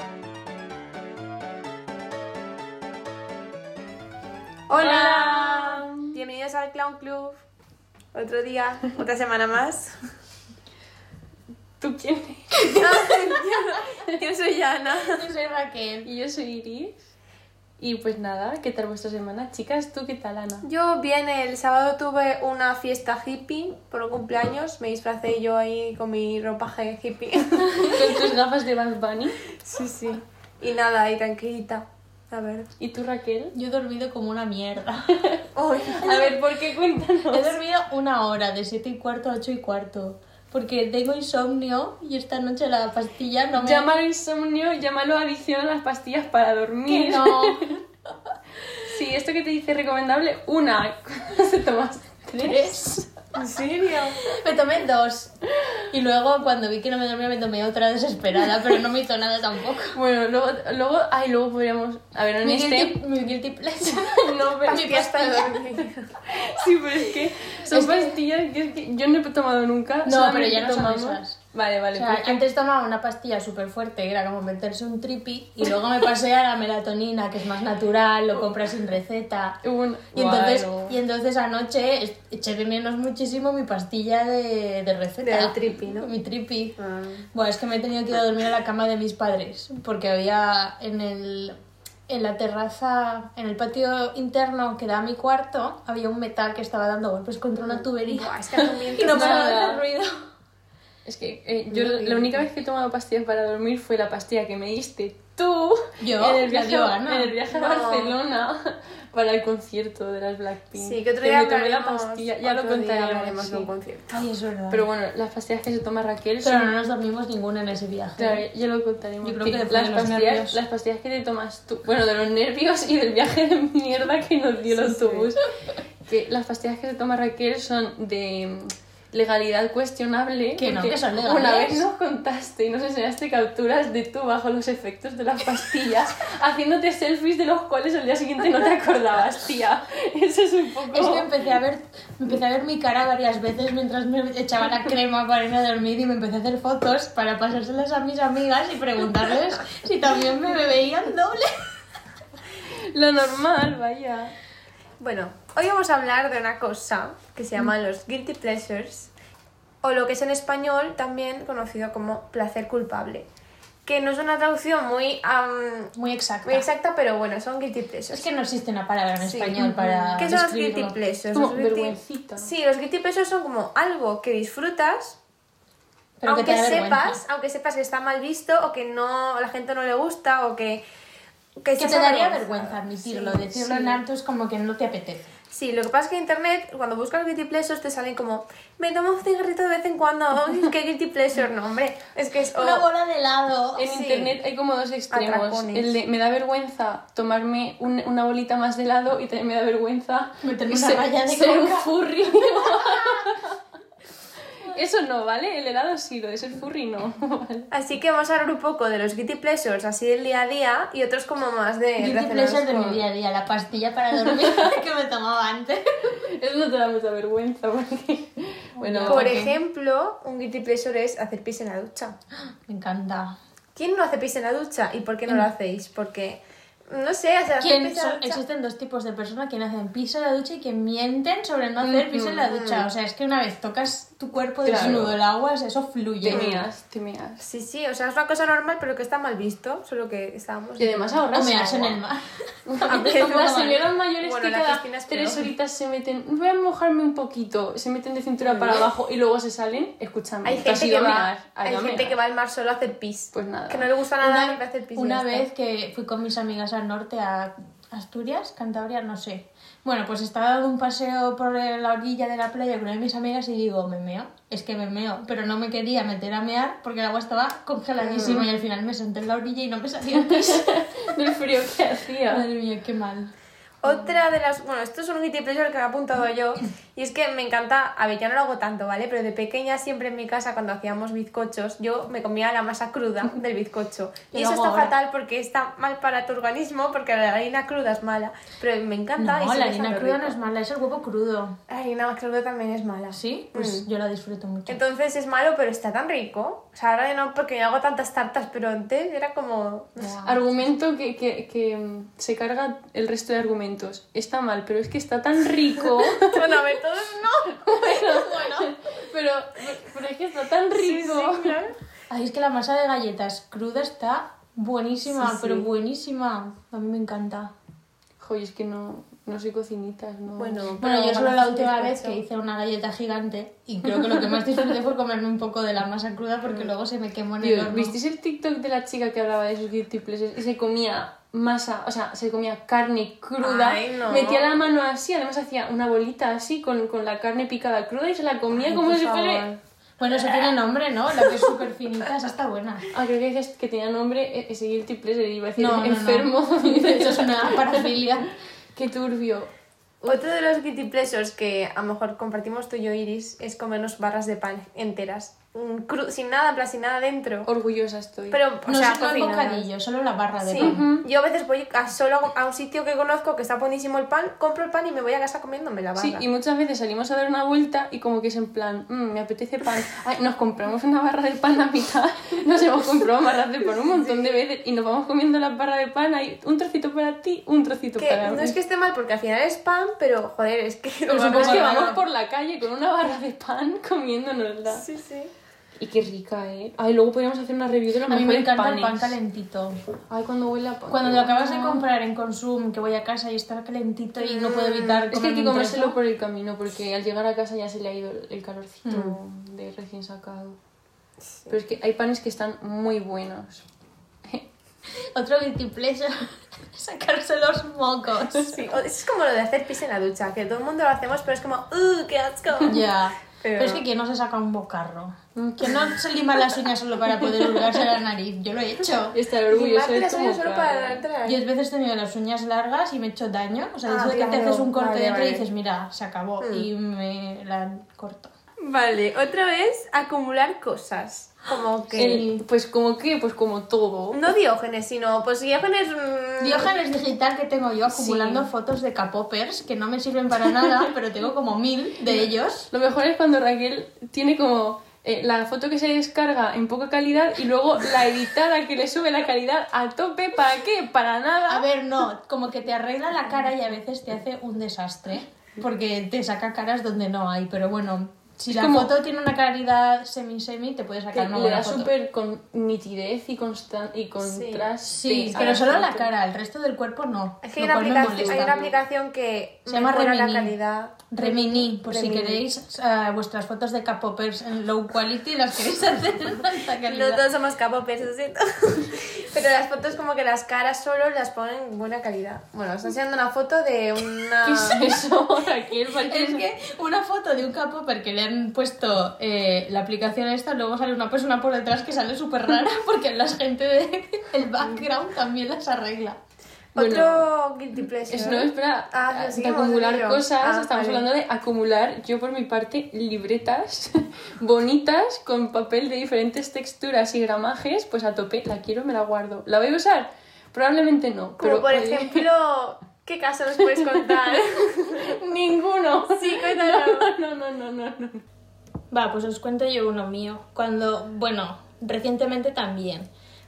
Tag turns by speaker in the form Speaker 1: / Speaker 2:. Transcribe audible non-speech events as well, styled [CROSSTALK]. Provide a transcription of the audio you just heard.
Speaker 1: Hola. Bienvenidos al Clown Club. Otro día, otra semana más.
Speaker 2: ¿Tú quién eres?
Speaker 1: Yo soy Ana.
Speaker 2: Yo soy Raquel. Em, Y yo soy Iris. Y pues nada, ¿qué tal vuestra semana? Chicas, ¿tú qué tal,
Speaker 3: [LAUGHS]
Speaker 2: Ana?
Speaker 1: Yo bien, el sábado tuve una fiesta hippie por un cumpleaños. Me disfracé yo ahí con mi ropaje hippie.
Speaker 2: Con tus gafas de Bad Bunny.
Speaker 1: Sí, sí. Y nada, ahí tranquilita. A ver.
Speaker 2: ¿Y tú, Raquel?
Speaker 3: Yo he dormido como
Speaker 2: [LAUGHS]
Speaker 3: una mierda.
Speaker 1: Uy.
Speaker 2: A ver, ¿por qué [LAUGHS] cuéntanos?
Speaker 3: He dormido una hora, de 7 y cuarto a 8 y cuarto. Porque tengo insomnio y esta noche la pastilla no me...
Speaker 2: Llámalo insomnio, llámalo adicción a las pastillas para
Speaker 3: [LAUGHS] Que
Speaker 2: dormir.
Speaker 3: no.
Speaker 2: Sí, esto que te dice recomendable, una. [LAUGHS] ¿Cuántas te tomas?
Speaker 3: Tres.
Speaker 1: ¿En serio?
Speaker 3: Me tomé dos. Y luego cuando vi que no me dormía me tomé otra desesperada, pero no me hizo
Speaker 2: [LAUGHS]
Speaker 3: nada tampoco.
Speaker 2: Bueno, luego, luego, ay, luego podríamos, a ver, en
Speaker 3: Mi
Speaker 2: este,
Speaker 3: guilty, mi guilty pleasure.
Speaker 2: [LAUGHS] no, pero,
Speaker 3: Mi
Speaker 1: Pastillas para
Speaker 3: pastilla.
Speaker 1: dormir.
Speaker 2: sí, pero es que son
Speaker 3: Es que-
Speaker 2: pastillas que... es que yo no he tomado nunca,
Speaker 3: No,
Speaker 2: solamente
Speaker 3: pero ya no son
Speaker 2: tomamos-
Speaker 3: esas.
Speaker 2: Vale,
Speaker 3: O
Speaker 2: vale,
Speaker 3: sea,
Speaker 2: porque-
Speaker 3: antes tomaba una pastilla súper fuerte, era como meterse un tripi, y luego me pasé a la melatonina, que es más natural, lo compras sin receta.
Speaker 2: Un-
Speaker 3: Y entonces,
Speaker 2: Guau.
Speaker 3: y entonces anoche es- eché de menos muchísimo mi pastilla de, de receta.
Speaker 1: Del tripi, ¿no?
Speaker 3: Mi tripi.
Speaker 1: Ah.
Speaker 3: Bueno, es que me he tenido que ir a dormir a la cama de mis padres, porque había en el en la terraza, en el patio interno que da a mi cuarto, había un metal que estaba dando golpes contra una
Speaker 1: Ah. Buah,
Speaker 3: tubería.
Speaker 1: es que no mientes
Speaker 3: Y no paraba de
Speaker 2: nada.
Speaker 3: hacer ruido.
Speaker 2: Es que eh, yo
Speaker 1: Muy
Speaker 2: la única
Speaker 1: bien.
Speaker 2: vez que he tomado pastillas para dormir fue la pastilla que me diste
Speaker 1: [LAUGHS]
Speaker 2: tú
Speaker 3: Yo,
Speaker 2: en el
Speaker 3: la
Speaker 2: viaje,
Speaker 3: dio
Speaker 2: a-
Speaker 3: Ana.
Speaker 2: en el viaje a
Speaker 1: No.
Speaker 2: Barcelona [LAUGHS] para el concierto de las Blackpink.
Speaker 1: Sí, que otro día
Speaker 2: me tomé la
Speaker 1: hablaremos,
Speaker 2: pastilla, ya lo
Speaker 1: otro día
Speaker 2: contaremos.
Speaker 1: hablaremos de
Speaker 2: sí.
Speaker 1: un concierto.
Speaker 3: Ay, es verdad.
Speaker 2: Pero bueno, las pastillas que se toma Raquel
Speaker 3: Pero
Speaker 2: son-
Speaker 3: no nos dormimos ninguna en ese viaje.
Speaker 2: Claro, ya lo contaremos.
Speaker 3: Yo creo que
Speaker 2: Sí,
Speaker 3: después
Speaker 2: las,
Speaker 3: de los
Speaker 2: pastillas,
Speaker 3: nervios.
Speaker 2: las pastillas que te tomas tú, bueno, de los nervios y del viaje de mierda que nos dio el autobús, que las pastillas que se toma Raquel son de mm, legalidad cuestionable.
Speaker 3: Que no,
Speaker 2: porque
Speaker 3: que son legales.
Speaker 2: Una vez nos contaste y nos enseñaste capturas de tú bajo los efectos de las
Speaker 3: [LAUGHS]
Speaker 2: pastillas, haciéndote selfies de los cuales al día siguiente no te acordabas, tía. Eso es un poco...
Speaker 3: Es que empecé a ver, empecé a ver mi cara varias veces mientras me echaba la crema para irme a dormir y me empecé a hacer fotos para pasárselas a mis amigas y preguntarles si también me veían doble.
Speaker 2: Lo normal, vaya.
Speaker 1: Bueno, hoy vamos a hablar de una cosa que se
Speaker 3: Mm.
Speaker 1: llama los guilty pleasures, o lo que es en español también conocido como placer culpable, que no es una traducción muy, am,
Speaker 3: Muy exacta.
Speaker 1: muy exacta, pero bueno, son guilty
Speaker 3: Es
Speaker 1: pleasures.
Speaker 3: que no existe una palabra en
Speaker 1: Sí.
Speaker 3: español para
Speaker 1: ¿Qué son los guilty
Speaker 3: describirlo.
Speaker 1: pleasures?
Speaker 2: Como
Speaker 1: Los guilty-
Speaker 2: vergüencita.
Speaker 1: Sí, los guilty pleasures son como algo que disfrutas,
Speaker 3: Pero que te
Speaker 1: aunque
Speaker 3: da vergüenza.
Speaker 1: sepas, aunque sepas que está mal visto o que no a la gente no le gusta o que que,
Speaker 3: Que
Speaker 1: estás
Speaker 3: te daría
Speaker 1: avergonzada.
Speaker 3: vergüenza admitirlo,
Speaker 1: Sí,
Speaker 3: decirlo
Speaker 1: sí.
Speaker 3: en alto es como que no te apetece.
Speaker 1: Sí, lo que pasa es que en internet, cuando buscas guilty pleasures, te salen como, me tomo un cigarrito de vez en cuando, [LAUGHS] Ay, qué guilty pleasure, no, hombre, es que es... o-
Speaker 3: Una bola de helado.
Speaker 2: En
Speaker 1: Sí.
Speaker 2: internet hay como dos extremos.
Speaker 1: Atracones.
Speaker 2: El de me da vergüenza tomarme un- una bolita más de helado y también me da vergüenza
Speaker 3: Meterme una raya de
Speaker 2: ser un
Speaker 3: coca.
Speaker 2: furry. [LAUGHS] eso no, ¿vale? El helado sí, lo es el furry no. [LAUGHS] Vale.
Speaker 1: Así que vamos a hablar un poco de los guilty pleasures, así del día a día, y otros como más de...
Speaker 3: Guilty
Speaker 1: relacionados
Speaker 3: pleasure de
Speaker 1: con-
Speaker 3: mi día a día, la pastilla para dormir [LAUGHS] que me tomaba antes.
Speaker 2: Eso no te da mucha vergüenza porque... Bueno,
Speaker 1: Por
Speaker 2: porque-
Speaker 1: ejemplo, un guilty pleasure es hacer pis en la ducha.
Speaker 3: Me encanta.
Speaker 1: ¿Quién no hace pis en la ducha y por qué no lo hacéis? Porque, no sé, o sea, hacer
Speaker 3: Mm. ¿Quién
Speaker 1: pis en la
Speaker 3: son-
Speaker 1: ducha-
Speaker 3: existen dos tipos de personas quien hacen pis en la ducha y que mienten sobre no hacer pis en la ducha. O sea, es que una vez tocas tu cuerpo
Speaker 2: Claro.
Speaker 3: desnudo el agua, o sea, eso fluye.
Speaker 2: Te meas, te meas.
Speaker 1: Sí, sí, o sea, es una cosa normal, pero que está mal visto, solo que estábamos...
Speaker 2: Y además
Speaker 3: O
Speaker 2: ahorras
Speaker 3: meas en
Speaker 2: agua. [LAUGHS]
Speaker 3: el mar.
Speaker 1: Aunque es
Speaker 2: Las
Speaker 1: normal.
Speaker 2: señoras mayores
Speaker 1: Bueno,
Speaker 2: que
Speaker 1: la
Speaker 2: cada
Speaker 1: Cristina es
Speaker 2: tres
Speaker 1: peor.
Speaker 2: horitas se meten, voy a mojarme un poquito, se meten de cintura para abajo y luego se salen, escúchame.
Speaker 1: Hay
Speaker 2: te has
Speaker 1: gente, que
Speaker 2: ido a
Speaker 1: va,
Speaker 2: mear, a
Speaker 1: hay
Speaker 2: la
Speaker 1: gente
Speaker 2: mear.
Speaker 1: que va al mar solo a hacer pis.
Speaker 2: Pues nada.
Speaker 1: Que no le gusta nada ni va a hacer pis. y
Speaker 3: una
Speaker 1: ya está.
Speaker 3: vez que fui con mis amigas al norte a Asturias, Cantabria, no sé. Bueno, pues estaba dando un paseo por la orilla de la playa con una de mis amigas y digo, me meo, es que me meo, pero no me quería meter a mear porque el agua estaba
Speaker 2: Mm.
Speaker 3: congeladísima y al final me senté en la orilla y no me salía el
Speaker 2: [LAUGHS]
Speaker 3: pis.
Speaker 2: del frío que hacía.
Speaker 3: Madre mía, qué mal.
Speaker 1: Otra de las. Bueno, esto es un guilty pleasure que me he apuntado yo. Y es que me encanta, a ver, ya no lo hago tanto, ¿vale? Pero de pequeña siempre en mi casa cuando hacíamos bizcochos, yo me comía la masa cruda
Speaker 3: [LAUGHS]
Speaker 1: del bizcocho.
Speaker 3: Yo
Speaker 1: y eso
Speaker 3: lo hago
Speaker 1: está
Speaker 3: ahora.
Speaker 1: fatal porque está mal para tu organismo, porque la harina cruda es mala. Pero me encanta y
Speaker 3: No, la
Speaker 1: siempre
Speaker 3: harina
Speaker 1: sabe
Speaker 3: cruda
Speaker 1: rico.
Speaker 3: no es mala, es el huevo crudo.
Speaker 1: La harina cruda también es mala.
Speaker 3: ¿Sí? Pues
Speaker 1: Mm.
Speaker 3: yo la disfruto mucho.
Speaker 1: Entonces es malo, pero está tan rico. O sea, ahora ya no, porque yo hago tantas tartas, pero antes era como... no sé.
Speaker 2: Argumento que, que- que, mm, se carga el resto de argumentos. Está mal, pero es que está tan
Speaker 1: [LAUGHS]
Speaker 3: [LAUGHS]
Speaker 2: rico.
Speaker 1: Bueno, a ver, todos no.
Speaker 2: pero, pero es que está tan
Speaker 1: [LAUGHS] Sí, sí,
Speaker 2: rico.
Speaker 1: claro.
Speaker 3: Ay, es que la masa de galletas cruda está buenísima, pero buenísima. A mí me encanta.
Speaker 2: Joder, es que no, no soy cocinita. No.
Speaker 1: Bueno,
Speaker 3: Bueno,
Speaker 1: pero
Speaker 3: yo solo la
Speaker 2: pues
Speaker 1: haces
Speaker 3: última vez
Speaker 1: bizcocho.
Speaker 3: que hice una galleta gigante y creo que lo que más disfruté fue comerme un poco de la masa cruda
Speaker 1: Mm.
Speaker 3: porque luego se me quemó en el
Speaker 2: Tío,
Speaker 3: horno.
Speaker 2: ¿visteis el TikTok de la chica que hablaba de sus guilty pleasures? Y se comía masa, o sea, se comía carne cruda.
Speaker 1: Ay, no.
Speaker 2: Metía la mano así, además hacía una bolita así con, con la carne picada cruda y se la comía
Speaker 1: Ay,
Speaker 2: como
Speaker 1: por
Speaker 2: si
Speaker 1: favor.
Speaker 2: fuera...
Speaker 3: Bueno, eso tiene nombre, ¿no? La que es súper finita, esa
Speaker 1: [LAUGHS]
Speaker 3: está buena.
Speaker 2: Ah, creo que decías que tenía nombre e- ese guilty pleasure y iba a decir
Speaker 3: No, no, no.
Speaker 2: enfermo.
Speaker 3: Eso es una parafilia.
Speaker 2: Qué turbio.
Speaker 1: Otro de los guilty pleasures que a lo mejor compartimos tú y yo, Iris, es comernos barras de pan enteras. Mm, cru- sin nada, en plan, sin nada dentro.
Speaker 2: Orgullosa estoy.
Speaker 1: Pero, o
Speaker 3: No
Speaker 1: sea,
Speaker 3: solo el
Speaker 1: cocinadas.
Speaker 3: bocadillo, solo la barra de
Speaker 1: Sí,
Speaker 3: pan.
Speaker 1: yo a veces voy a, solo a un- a un sitio que conozco que está buenísimo el pan, compro el pan y me voy a casa comiéndome la barra.
Speaker 2: Sí, y muchas veces salimos a dar una vuelta y como que es en plan, "Mm, me apetece pan. Ay, nos compramos una barra de pan a mitad, [LAUGHS] nos hemos comprado barras de pan un montón de veces y nos vamos comiendo las barras de pan, hay un trocito para ti, un trocito
Speaker 1: Que
Speaker 2: para
Speaker 1: no
Speaker 2: mí.
Speaker 1: es que esté mal porque al final es pan, pero joder, es que... [LAUGHS]
Speaker 2: Pero
Speaker 1: lo
Speaker 2: supongo
Speaker 1: barras-
Speaker 2: que
Speaker 3: raro.
Speaker 2: vamos por la calle con una barra de pan [LAUGHS] comiéndonosla.
Speaker 1: Sí, sí.
Speaker 2: Y qué rica, ¿eh? Ay, luego podríamos hacer una review de los
Speaker 3: A mí me
Speaker 2: mejores
Speaker 3: encanta el pan
Speaker 2: panes.
Speaker 3: calentito.
Speaker 2: Ay, cuando huele a pan.
Speaker 3: Cuando te lo acabas de comprar en Consum, que voy a casa y está calentito y no puedo evitar
Speaker 2: Es que hay que
Speaker 3: comerme un
Speaker 2: comérselo
Speaker 3: trozo.
Speaker 2: por el camino, porque al llegar a casa ya se le ha ido el calorcito
Speaker 3: Mm.
Speaker 2: de recién sacado. Pero es que hay panes que están muy buenos.
Speaker 3: Otro guilty pleasure, sacarse los [LAUGHS] mocos.
Speaker 1: Sí, o- Es como lo de hacer pis en la ducha, que todo el mundo lo hacemos, pero es como, ¡uh, qué
Speaker 3: [LAUGHS]
Speaker 1: asco!
Speaker 3: Ya.
Speaker 1: Pero-
Speaker 3: Pero... es que ¿quién no se saca un bocarro? ¿Quién no se lima las uñas solo para poder hurgarse la nariz? Yo lo he hecho.
Speaker 2: Estar
Speaker 1: Limarte
Speaker 2: orgulloso de
Speaker 1: las
Speaker 2: tu
Speaker 1: uñas solo para
Speaker 2: mojarra.
Speaker 1: darte la-
Speaker 3: Diez veces he tenido las uñas largas y me he hecho daño. O sea,
Speaker 1: Ah,
Speaker 3: desde que te
Speaker 1: claro.
Speaker 3: haces un corte
Speaker 1: Vale,
Speaker 3: dentro
Speaker 1: vale.
Speaker 3: y dices, mira, se acabó. Y me la corto.
Speaker 1: Vale, otra vez acumular cosas. Como que.
Speaker 2: El- pues como que, pues como todo.
Speaker 1: No Diógenes, sino. Pues Diógenes. mm,
Speaker 3: Diógenes digital que tengo yo acumulando fotos de capopers que no me sirven para nada, pero tengo como mil de ellos.
Speaker 2: Lo mejor es cuando Raquel tiene como eh, la foto que se descarga en poca calidad y luego la editada que le sube la calidad a tope. ¿Para qué? Para nada.
Speaker 3: A ver,
Speaker 1: [LAUGHS]
Speaker 3: no, como que te arregla la cara y a veces te hace un desastre, porque te saca caras donde no hay, pero bueno, si la
Speaker 2: como-
Speaker 3: foto tiene una calidad semi-semi, te puede
Speaker 2: Que
Speaker 3: sacar una
Speaker 2: le da
Speaker 3: buena foto.
Speaker 2: súper con nitidez y, constan y contraste.
Speaker 3: Sí,
Speaker 2: a
Speaker 3: pero solo la
Speaker 2: foto.
Speaker 3: cara, el resto del cuerpo no.
Speaker 1: ah, Es que hay
Speaker 3: lo
Speaker 1: una,
Speaker 3: cual me
Speaker 1: aplicación, hay
Speaker 3: molesta.
Speaker 1: una aplicación que
Speaker 3: Se llama
Speaker 1: mejora la
Speaker 3: Remini.
Speaker 1: calidad.
Speaker 3: Remini, por si
Speaker 1: Remini.
Speaker 3: queréis eh, vuestras fotos de K-popers en low quality las queréis [LAUGHS] hacer en alta calidad.
Speaker 1: No todos somos capopers, lo
Speaker 3: [LAUGHS]
Speaker 1: siento. Pero las fotos, como que las caras solo las ponen en buena calidad. Bueno, os estoy enseñando una foto de
Speaker 3: [LAUGHS]
Speaker 1: una.
Speaker 2: ¿Qué es eso, [LAUGHS] Raquel? ¿Para qué
Speaker 3: Es que una foto de un K-popper que le han puesto eh, la aplicación esta, luego sale una persona por detrás que sale súper rara [LAUGHS] porque la gente de- del background también las arregla.
Speaker 1: Otro guilty pleasure.
Speaker 2: Es, no, espera,
Speaker 1: Ah, pero
Speaker 2: de
Speaker 1: sí que hemos
Speaker 2: acumular
Speaker 1: leído.
Speaker 2: cosas,
Speaker 1: Ah,
Speaker 2: estamos
Speaker 1: vale.
Speaker 2: hablando de acumular, yo por mi parte, libretas [LAUGHS] bonitas con papel de diferentes texturas y gramajes, pues a tope, la quiero, me la guardo. ¿La voy a usar? Probablemente
Speaker 1: Como
Speaker 2: no, pero
Speaker 1: por
Speaker 2: oye,
Speaker 1: ejemplo. ¿Qué caso nos puedes [LAUGHS] contar?
Speaker 2: ninguno.
Speaker 1: sí, cuéntanos.
Speaker 2: No, no, no, no, no.
Speaker 3: Va, pues os cuento yo uno mío. Cuando, bueno, recientemente también.